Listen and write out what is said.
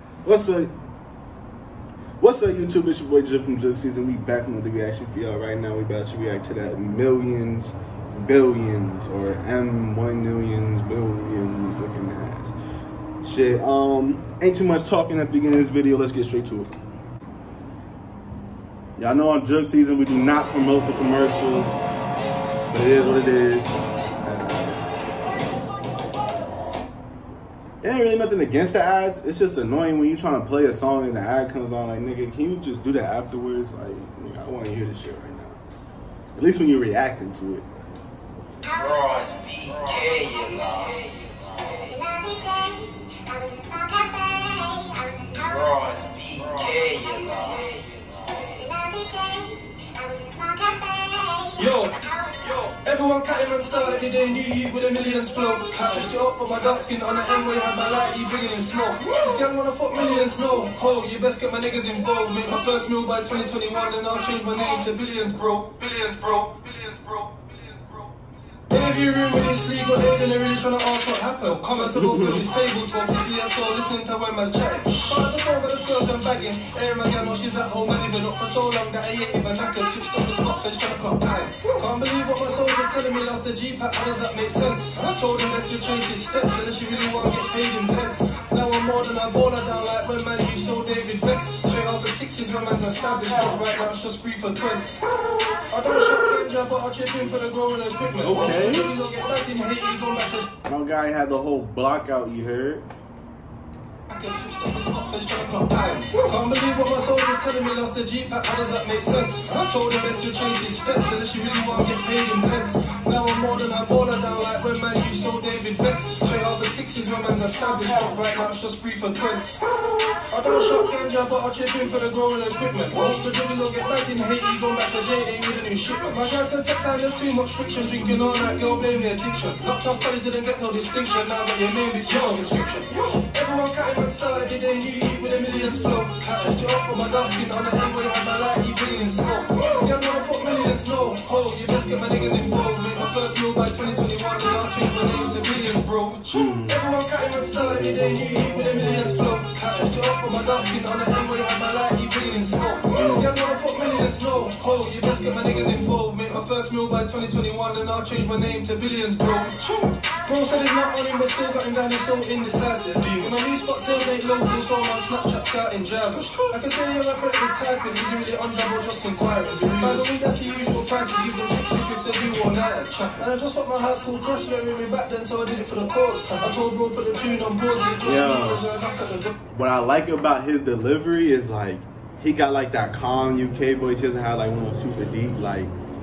What's up? What's up, YouTube? It's your boy Jim from Jugg Season. We back with the reaction for y'all right now. We about to react to that millions, billions, or M1 millions, billions looking at shit. Um, ain't too much talking at the beginning of this video. Let's get straight to it. Y'all know on Jugg Season we do not promote the commercials, but it is what it is. It ain't really nothing against the ads. It's just annoying when you trying to play a song and the ad comes on. Like, nigga, can you just do that afterwards? Like, nigga, I want to hear this shit right now. At least when you're reacting to it. Ross BK, you know. Everyone cutting man start every day, new you with a millions flow. Cash switched it up, put my dark skin on the M-way, had my light, you bringing in smoke. This girl wanna fuck millions, no. Ho, you best get my niggas involved. Make my first meal by 2021, and I'll change my name to. Billions, bro. Billions, bro. Billions, bro. Room with this legal aid and they're really trying to ask what happened. Comments about these tables, box, I saw listening to when man's chatting. But the phone, but the girls been bagging. Airing my gal she's at home, and been up for so long that I ain't even knackered. Switched up the spot, fish trying to clock time. Can't believe what my soldier's telling me, lost the Jeep at, how does that make sense? I told him let's change his steps, and if she really want to get paid in pence. Now I'm more than a baller down like when man you sold David Vex. Straight off the sixes, my man's established, but right now it's just free for twins. I don't shop ganja, but I'll chip in for the growing equipment. Okay. Get back in Haiti, go back to My guy had the whole block out, you heard? I can switch up the spot, fish trying to clock time. Can't believe what my soldier's telling me, lost the Jeep, how does that make sense? I told him let's change his steps, and if she really want to get paid in pence. Now I'm more than a baller down like when man you sold David Vex. Straight off the sixes, my man's established, but right now it's just free for twins. I don't shop ganja, but I'll chip in for the growing equipment. Hope the dribbles don't get back in Haiti, going back to J, ain't with a new shipment. My guy said tech time, there's too much friction, drinking all night, girl, blame the addiction. Locked up college, didn't get no distinction, now that your name is your subscription. Everyone cutting man style every day, new you with a millions flow. Switched it up with my dark skin on the end, dark skin on the end, way had my light, he bringing in smoke. This girl wanna fuck millions, no. Oh, you best get my niggas involved. Make my first meal by 2021, and I'll change my name to billions, bro. Bro said he's not on him, but still got him down, he's so indecisive. When my new spot sales ain't local, so on Snapchat scouting Java. I can say your rapper is typing, is he really on job or just inquiring? By the way, that's the usual do. And I just got my high school crush, let me back then, so I did it for the cause. I told bro, put the tune on pause, Yeah. me, was a knock at the door. What I like about his delivery is like he got like that calm UK voice. He doesn't have like one super deep like